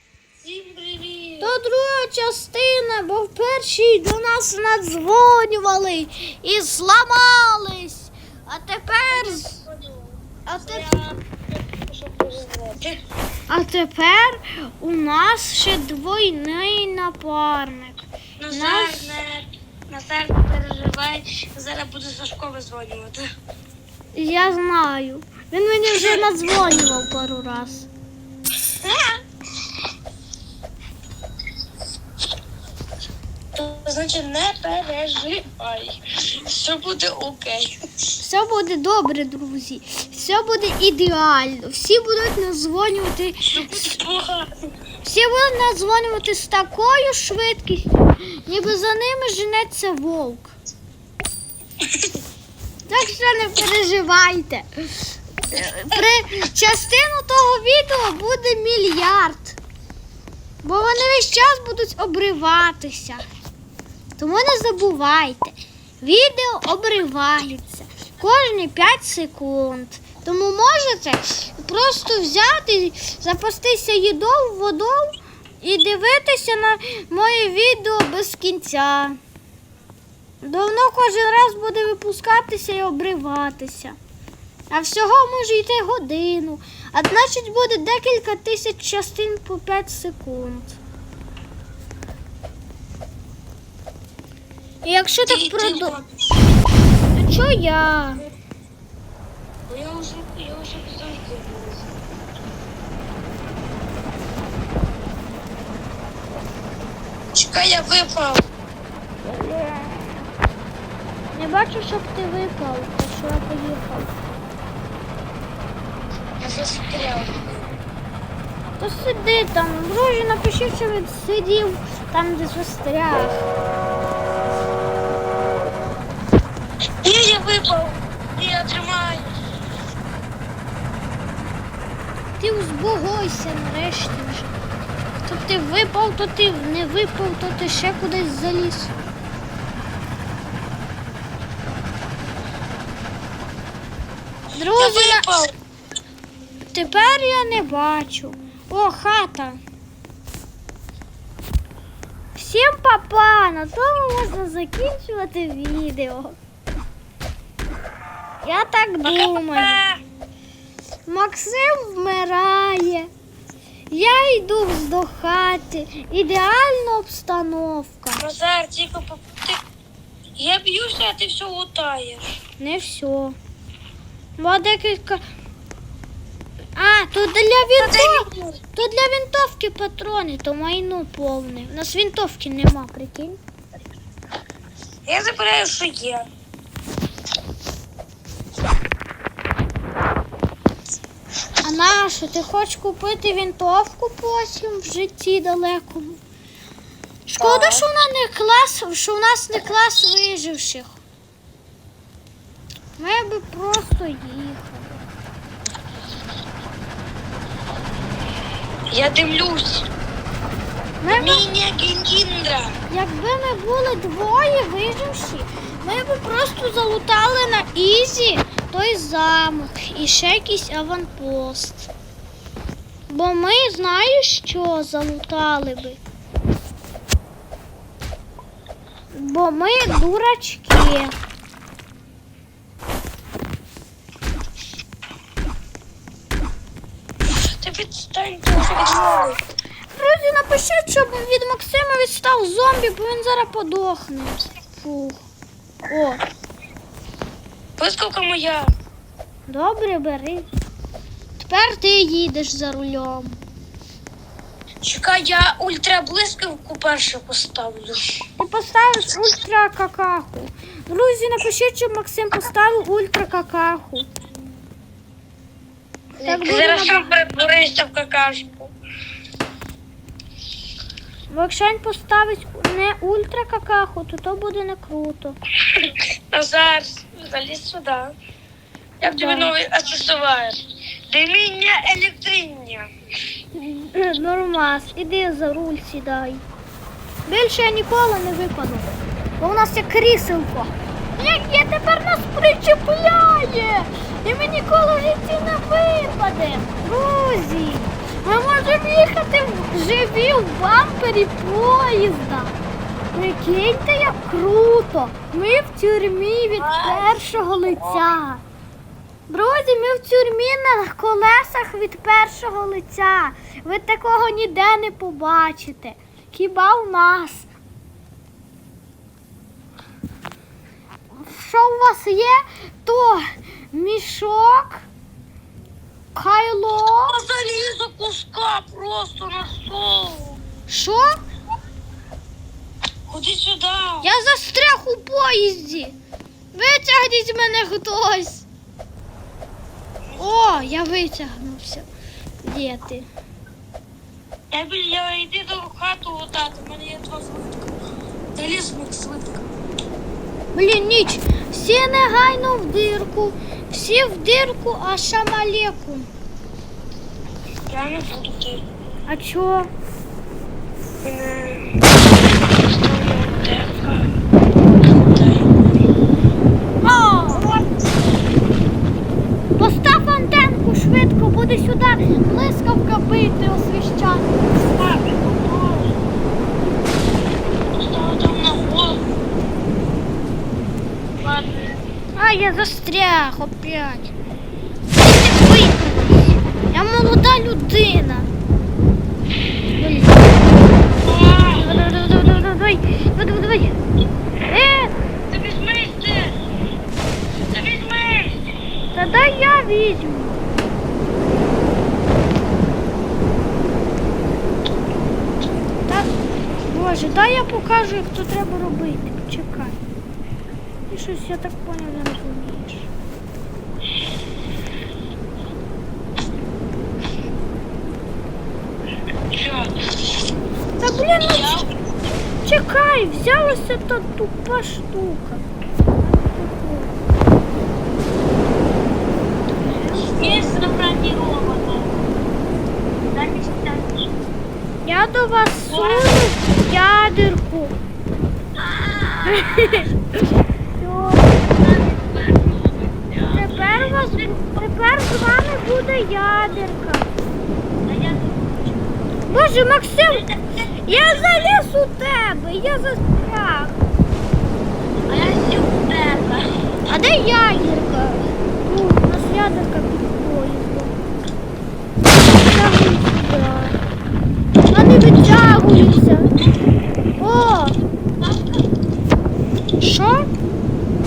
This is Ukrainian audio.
То друга частина, бо в першій до нас надзвонювали і зламались. А тепер. А, те- а тепер у нас ще двойний напарник. Назар, Назар, не переживай, зараз буду Сашко визвонювати. Я знаю. Він мені вже надзвонював пару раз. То, значить, не переживай. Все буде окей. Все буде добре, друзі. Все буде ідеально. Всі будуть надзвонювати. Всі будуть надзвонювати з такою швидкістю, ніби за ними женеться вовк. Так що не переживайте. При частину того відео буде мільярд. Бо вони весь час будуть обриватися. Тому не забувайте, відео обривається кожні 5 секунд. Тому можете просто взяти, запастися їдою, водою і дивитися на моє відео без кінця. Давно кожен раз буде випускатися і обриватися. А всього може йти годину. А значить буде декілька тисяч частин по 5 секунд. І якщо так Ти, продовжує. робиш. То що я? Бо Я вже, я вже завжди був. Чекай, я випав. Не бачу, щоб ти випав, а що я поїхав. Я застряв. То сиди там, друзі, напишіть, що він сидів там, де застряг. Ні, я випав. Ні, я тримаю. Ти узбогойся нарешті вже. То ти випав, то ти не випав, то ти ще кудись заліз. Друзі, випав. тепер я не бачу. О, хата. Всім папа! На тому можна закінчувати відео. Я так думаю. Максим вмирає. Я йду до хати. Ідеальна обстановка. Назар, тільки ти... Я б'юся, а ти все лутаєш. Не все. Бо декілька. А, то для вінтовки. То для вінтовки патрони, то майно повне. У нас вінтовки нема, прикинь. Я забираю, що є. А нащо? Ти хочеш купити вінтовку потім в житті далекому? Шкода, що вона не клас, що у нас не клас виживших. Ми би просто їхали. Я дивлюсь. Ми б, Міня якби ми були двоє виживші, ми б просто залутали на Ізі той замок і ще якийсь аванпост. Бо ми знаєш що залутали би. Бо ми дурачки. Ти відстань трохи від мене. Друзі, напишіть, щоб від Максима відстав зомбі, бо він зараз подохне. Фух. О, Блискавка моя. добре, бери. Тепер ти їдеш за рулем. Чекай, я ультра блискавку першу поставлю. Ти поставиш ультра какаху. Друзі, напишіть, щоб Максим поставив ультра какаху. Так буде зараз сам набагато. перетворишся в какашку. Бо якщо він поставить не ультра какаху, то то буде не круто. Назар, залізь сюди. Як тобі новий аксесуар? Диміння електриння. Нормас, іди за руль сідай. Більше я ніколи не випаду. Бо у нас є кріселко. Яке тепер нас причепляє. І ми ніколи в житті не випадемо. Друзі, Ми можемо їхати в- живі в бампері поїзда. Прикиньте, як круто! Ми в тюрмі від першого лиця. Друзі, ми в тюрмі на колесах від першого лиця. Ви такого ніде не побачите. Хіба у нас? Що у вас є, то мішок, кайло. Залізо куска просто на стол. Що? Ходи сюди. Я застряг у поїзді. Витягніть мене хтось. О, я витягнувся. Де ти? Я біля йди до хату лутати, у мене є два свитка. Заліз в них свитка. Блін, ніч. Всі негайно в дирку. Всі в дирку, а шамалеку. Я не буду ти. А чо? Мене... О! Постав антенку швидко, буде сюди блискавка бити, освіщати. Ладно. А, я застряг опять. Я молода людина. Давай, давай, давай. Е, Та візьмись ти! Та візьмись! та дай я візьму. Боже, дай я покажу, як це треба робити. Почекай. Ти щось, я так поняв, не розумієш. Та блін, ну чекай, взялась эта тупа штука. Я до вас суну ядерку. Буде ядерка. Боже, Максим, я заліз у тебе, я застряг. А я сів у тебе. А де ядерка? У нас ядерка під поїздом. Витягуй сюди. Вони витягуються. О! Що?